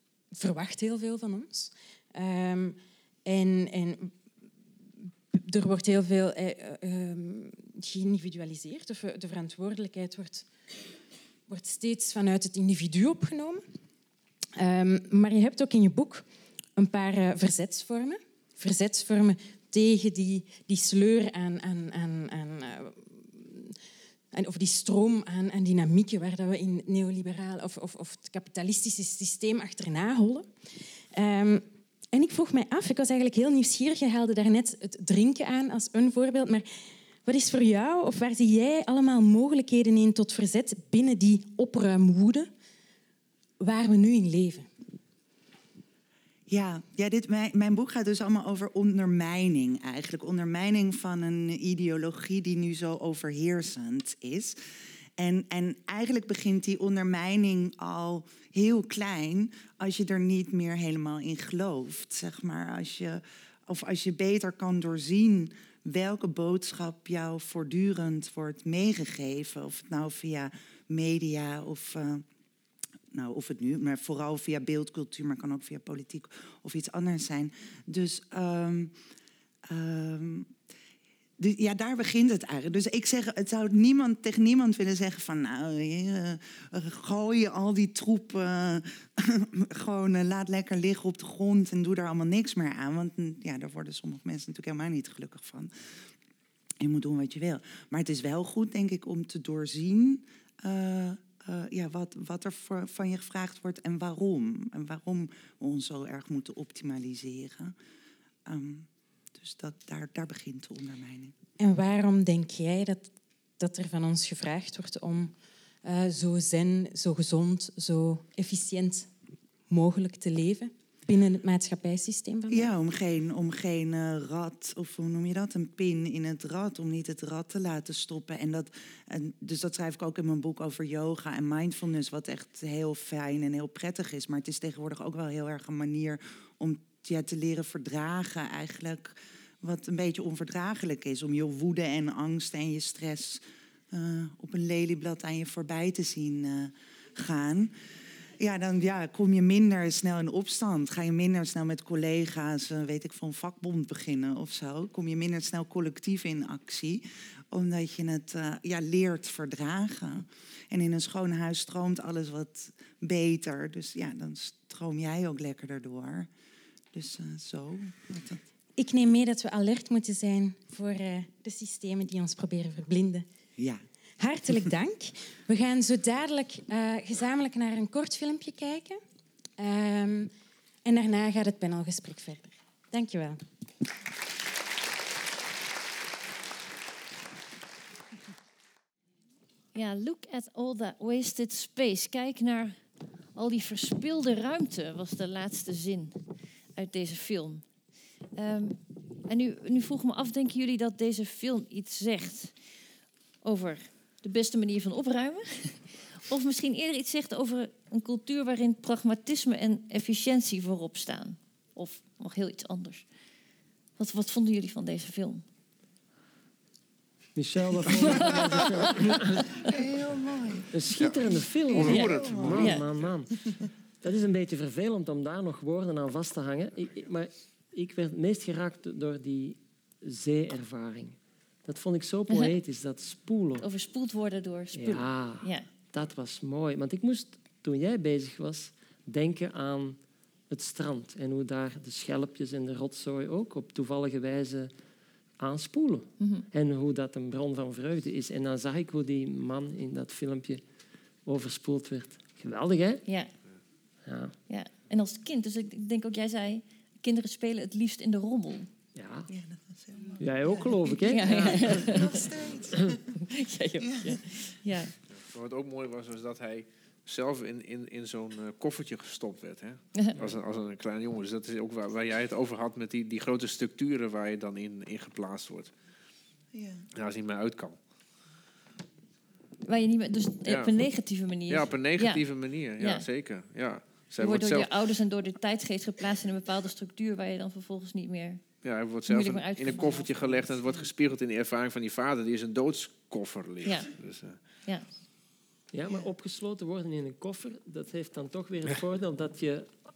verwacht heel veel van ons. Um, en, en er wordt heel veel eh, geïndividualiseerd. Of de verantwoordelijkheid wordt, wordt steeds vanuit het individu opgenomen. Um, maar je hebt ook in je boek een paar uh, verzetsvormen. Verzetsvormen tegen die, die sleur aan, aan, uh, of die stroom aan, dynamieken waar dat we in neoliberaal of, of, of het kapitalistische systeem achterna hollen. Um, en ik vroeg mij af, ik was eigenlijk heel nieuwsgierig, je haalde daarnet het drinken aan als een voorbeeld, maar wat is voor jou, of waar zie jij allemaal mogelijkheden in tot verzet binnen die opruimwoede waar we nu in leven? Ja, ja dit, mijn, mijn, boek gaat dus allemaal over ondermijning eigenlijk. Ondermijning van een ideologie die nu zo overheersend is. En, en eigenlijk begint die ondermijning al heel klein als je er niet meer helemaal in gelooft. Zeg maar. als je, of als je beter kan doorzien welke boodschap jou voortdurend wordt meegegeven. Of het nou via media of, uh, nou, of het nu, maar vooral via beeldcultuur, maar kan ook via politiek of iets anders zijn. Dus um, Dus ja, daar begint het eigenlijk. Dus ik zeg, het zou niemand, tegen niemand willen zeggen van... nou, uh, gooi al die troep, uh, gewoon laat lekker liggen op de grond... en doe daar allemaal niks meer aan. Want mm, ja, daar worden sommige mensen natuurlijk helemaal niet gelukkig van. Je moet doen wat je wil. Maar het is wel goed, denk ik, om te doorzien... ja, wat, wat er van je gevraagd wordt en waarom. En waarom we ons zo erg moeten optimaliseren. Um, dus dat, daar, daar begint de ondermijning. En waarom denk jij dat, dat er van ons gevraagd wordt om uh, zo zen, zo gezond, zo efficiënt mogelijk te leven? binnen het maatschappijsysteem van Ja, om geen, om geen uh, rad, of hoe noem je dat, een pin in het rad, om niet het rad te laten stoppen. En dat, en dus dat schrijf ik ook in mijn boek over yoga en mindfulness, wat echt heel fijn en heel prettig is. Maar het is tegenwoordig ook wel heel erg een manier om ja, te leren verdragen eigenlijk wat een beetje onverdraaglijk is. Om je woede en angst en je stress uh, op een lelieblad aan je voorbij te zien uh, gaan. Ja, dan ja, kom je minder snel in opstand. Ga je minder snel met collega's, uh, weet ik, van vakbond beginnen of zo. Kom je minder snel collectief in actie. Omdat je het ja, leert verdragen. En in een schoon huis stroomt alles wat beter. Dus ja, dan stroom jij ook lekkerder door. Dus zo. Ik neem mee dat we alert moeten zijn voor uh, de systemen die ons proberen verblinden. Ja. Hartelijk dank. We gaan zo dadelijk uh, gezamenlijk naar een kort filmpje kijken. Um, en daarna gaat het panelgesprek verder. Dank je wel. Ja, look at all that wasted space. Kijk naar al die verspilde ruimte, was de laatste zin uit deze film. Um, en nu, nu vroeg me af, denken jullie dat deze film iets zegt over de beste manier van opruimen? of misschien eerder iets zegt over een cultuur waarin pragmatisme en efficiëntie voorop staan? Of nog heel iets anders? Wat, wat vonden jullie van deze film? Michel, wat vond je? Heel mooi. Een schitterende film. Onroerend. Man, man, man. Dat is een beetje vervelend om daar nog woorden aan vast te hangen. Ik, ik, maar ik werd meest geraakt door die zeeervaring. Dat vond ik zo poëtisch, dat spoelen. Overspoeld worden door spoelen. Ja, ja, dat was mooi. Want ik moest, toen jij bezig was, denken aan het strand. En hoe daar de schelpjes en de rotzooi ook op toevallige wijze aanspoelen. Mm -hmm. En hoe dat een bron van vreugde is. En dan zag ik hoe die man in dat filmpje overspoeld werd. Geweldig, hè? Ja. Ja. ja. En als kind, dus ik denk ook, jij zei kinderen spelen het liefst in de rommel. Ja, ja dat was heel mooi. Jij ook, geloof ik, hè? Ja, ja. ja. nog steeds. Ja. ja. Wat ook mooi was, was dat hij zelf in, in, in zo'n uh, koffertje gestopt werd. Hè? Als, een, als een klein jongen. Dus dat is ook waar, waar jij het over had met die, die grote structuren waar je dan in, in geplaatst wordt. Ja. ja als hij niet meer uit kan. Waar je niet meer, dus ja. op een negatieve manier. Ja, op een negatieve manier. Ja, zeker. Ja. Zij je wordt door zelf... je ouders en door de tijdsgeest geplaatst in een bepaalde structuur waar je dan vervolgens niet meer. Ja, hij wordt zelf een, in een koffertje gelegd en het wordt gespiegeld in de ervaring van die vader, die is een doodskoffer ligt. Ja. Dus, uh... ja. ja, maar opgesloten worden in een koffer, dat heeft dan toch weer het voordeel dat je